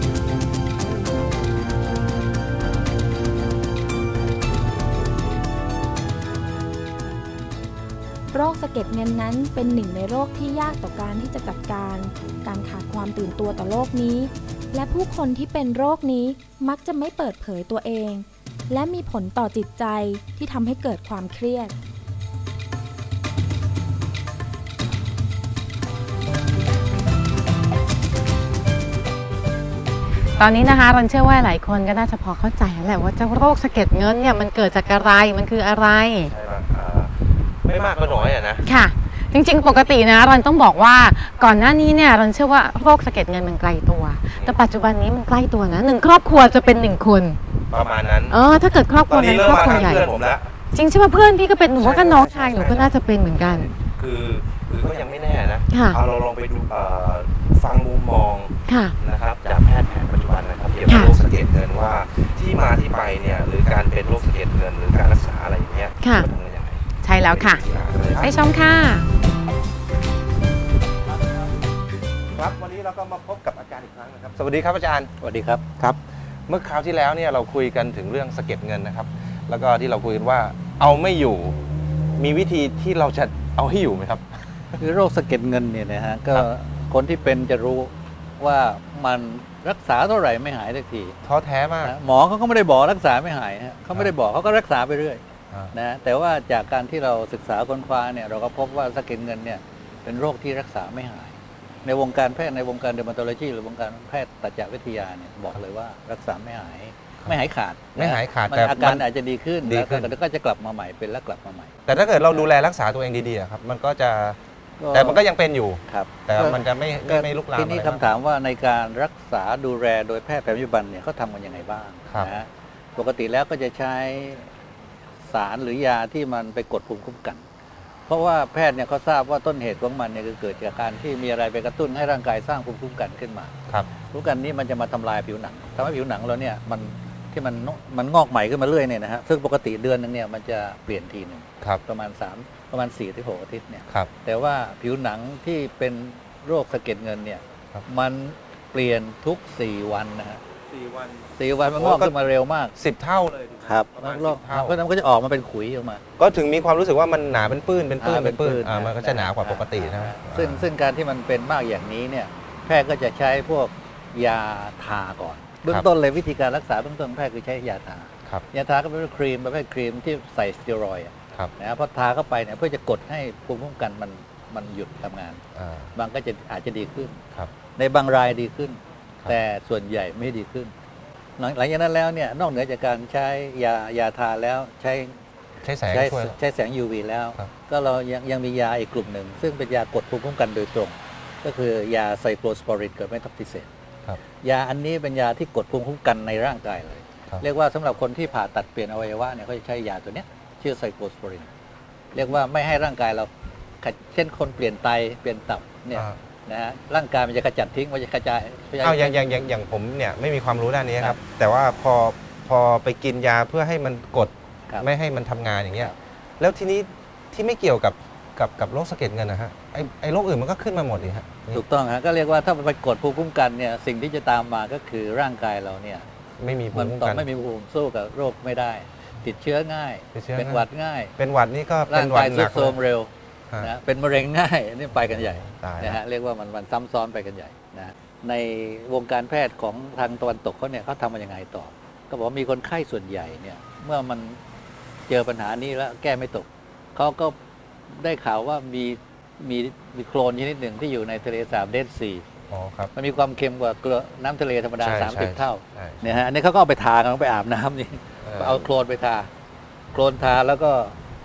รคสะเก็ดเงินนั้นเป็นหนึ่งในโรคที่ยากต่อการที่จะจัดการ การขาดความตื่นตัวต่อโรคนี้ และผู้คนที่เป็นโรคนี้มักจะไม่เปิดเผยตัวเอง และมีผลต่อจิตใจที่ทำให้เกิดความเครียดตอนนี้นะคะรันเชื่อว่าหลายคนก็น่าจะพอเข้าใจแล้วแหละว่าเจ้าโรคสะเก็ดเงินเนี่ยมันเกิดจากอะไรมันคืออะไร ใช่ไหมอ่า ไม่มากก็น้อยอะนะ ค่ะ จริงๆ ปกตินะรันต้องบอกว่าก่อนหน้านี้เนี่ยรันเชื่อว่าโรคสะเก็ดเงินมันไกลตัว แต่ปัจจุบันนี้มันใกล้ตัวนะหนึ่งครอบครัวจะเป็นหนึ่งคนประมาณนั้น เออถ้าเกิดครอบคตรัอวนนั้นี้นเริ่คมรอบมาครัวทางใหญ่เพื่อนผมแล้วจริงใช่ไหมเพื่อนพี่ก็เป็นหนูว่าก็น้องชายหนูก็น่าจะเป็นเหมือนกัน คือคือก็ยังไม่แน่นะค่ะ เอาเราลองไปดูเอ่อฟังมุมมองค่ะ นะครับจากแพทย์แผนปัจจุบันนะครับเกี่ยวกับค่ะ โรคสะเก็ดเงินว่าที่มาที่ไปเนี่ยหรือการเป็นโรคสะเก็ดเงินหรือการรักษาอะไรอย่างเงี้ยค่ะ มันทำยังไงใช่แล้วค่ะ ไปชมค่ะ ครับวันนี้เราก็มาพบกับอาจารย์อีกครั้งนะครับ สวัสดีครับอาจารย์สวัสดีครับครับ เมื่อคราวที่แล้วเนี่ยเราคุยกันถึงเรื่องสะเก็ดเงินนะครับ แล้วก็ที่เราคุยกันว่าเอาไม่อยู่มีวิธีที่เราจะเอาให้อยู่ไหมครับ คือโรคสะเก็ดเงินเนี่ยนะฮะก็ครับคนที่เป็นจะรู้ว่ามันรักษาเท่าไหร่ไม่หายสักทีท้อแท้มากนะหมอเขาก็ไม่ได้บอกรักษาไม่หายฮะเขาไม่ได้บอกเขาก็รักษาไปเรื่อยอ่า นะแต่ว่าจากการที่เราศึกษาค้นคว้าเนี่ยเราก็พบว่าสะเก็ดเงินเนี่ยเป็นโรคที่รักษาไม่หาย ในวงการแพทย์ในวงการเดอร์มาโตโลจีหรือวงการแพทย์ตัจวิทยาเนี่ยบอกเลยว่ารักษาไม่หายไม่หายขาดไม่หายขาดมันแต่อาการมันอาจจะดีขึ้นดีแล้วขึ้นก็ก็จะกลับมาใหม่เป็นแล้วกลับมาใหม่ แต่ถ้าเกิดเราดูแลรักษาตัวเองดีๆอะครับมันก็จะแต่มันก็ยังเป็นอยู่ครับ แต่มันจะไม่ไม่ไม่ลุกลามทีนี้อะไรคำมากถามว่าในการรักษาดูแลโดยแพทย์แผนปัจจุบันเนี่ยเขาทำกันยังไงบ้างครับนะฮะปกติแล้วก็จะใช้ สารหรือยาที่มันไปกดภูมิคุ้มกัน เพราะว่าแพทย์เนี่ยเขาทราบว่าต้นเหตุของมันเนี่ยคือเกิดจากการที่มีอะไรไปกระตุ้นให้ร่างกายสร้างภูมิคุ้มกันขึ้นมาครับภูมิคุ้มกันนี้มันจะมาทำลายผิวหนังทำให้ผิวหนังเราเนี่ยมันที่มันมันงอกใหม่ขึ้นมาเรื่อยเนี่ยนะฮะซึ่งปกติเดือนหนึงเนี่ยมันจะเปลี่ยนทีหนึ่งครับประมาณ 3 ประมาณ4ถึง6อาทิตย์เนี่ยครับแต่ว่าผิวหนังที่เป็นโรคสะเก็ดเงินเนี่ยครับมันเปลี่ยนทุก 4 วันนะฮะสี่วัน สี่วันมันโอ้งอกก็ขึ้นมาเร็วมากสิบเท่าเลยครับประมาณงอก10เท่า เพราะฉะนั้นมันก็จะออกมาเป็นขุยออกมา ก็ถึงมีความรู้สึกว่ามันหนาเป็นปื้นเป็นปื้นอ่าเป็นปื้นอ่าะมันก็จะหนากว่าปกตินะอ่าซึ่งซึ่งการที่มันเป็นมากอย่างนี้เนี่ยแพทย์ก็จะใช้พวกยาทาก่อนเบื้องต้นเลยวิธีการรักษาเบื้องต้นแพทย์คือใช้ยาทา ครับยาทาก็เป็นครีมประเภทครีมที่ใส่สเตียรอยด์อะครับนะพอทาเข้าไปเนี่ยเพื่อจะกดให้ภูมิคุ้มกันมันมันหยุดทำงาน อ่า บางก็จะอาจจะดีขึ้น ครับในบางรายดีขึ้น ครับ แต่ส่วนใหญ่ไม่ดีขึ้น หลังหลังจากนั้นแล้วเนี่ยนอกเหนือจากการใช้ยายาทาแล้วใช้ใช้แสงใช้ช่วย ใช้แสง UV แล้ว ครับ ก็เรายังยังมียาอีกกลุ่มหนึ่ง ซึ่งเป็นยากดภูมิคุ้มกันโดยตรง ก็คือยาไซโคลสปอรินกับเมทับทิเซตครับ ยาอันนี้เป็นยาที่กดภูมิคุ้มกันในร่างกายเลย ครับ เรียกว่าสำหรับคนที่ผ่าตัดเปลี่ยนอวัยวะเนี่ยเขาจะใช้ยาตัวเนี้ยชื่อไซโคลสปอรินเรียกว่าไม่ให้ร่างกายเราขัดเช่นคนเปลี่ยนไตเปลี่ยนตับเนี่ย อ่า นะฮะร่างกายมันจะกระจัดทิ้งมันจะกระจายเอาอย่างอย่างอย่างอย่างผมเนี่ยไม่มีความรู้ด้านนี้ครับ แต่ว่าพอพอไปกินยาเพื่อให้มันกดครับไม่ให้มันทำงานอย่างเงี้ยครับแล้วทีนี้ที่ไม่เกี่ยวกับกับกับโรคสะเก็ดเงินนะฮะไอไอโรคอื่นมันก็ขึ้นมาหมดเลยฮะถูกต้องฮะก็เรียกว่าถ้ามันไปกดภูมิคุ้มกันเนี่ยสิ่งที่จะตามมาก็คือร่างกายเราเนี่ยไม่มีภูมันมิคุ้มต่อกันไม่มีภูมิสู้กับโรคไม่ได้ ติดเชื้อง่ายติดเชื้อเป็นง่ายหวัดง่าย เป็นหวัดนี่ก็เป็ร่างนหวักาดยหสุนัดกโทรมเร็วฮะ นะเป็นมะเร็งง่ายนี่ไปกันใหญ่ตายนะแล้วฮะเรียกว่ามันมันซ้ำซ้อนไปกันใหญ่นะในวงการแพทย์ของทางตะวันตกเขาเนี่ยเขาทำมันยังไงต่อ ก็บอกว่ามีคนไข้ส่วนใหญ่เนี่ยเมื่อมันเจอปัญหานี้แล้วแก้ไม่ตกเขาก็ได้ข่าวว่ามีมีมีโคลนชนิดหนึ่งที่อยู่ในทะเลสาบเดดซีอ๋อครับมันมีความเค็มกว่าเกลือน้ำทะเลธรรมดาใช่ใช่30 เท่าใช่เนี่ยฮะอันนี้เขาก็เอาไปทากันเอาไปอาบน้ำนี่เอาโคลนไปทา โคลนทาแล้วก็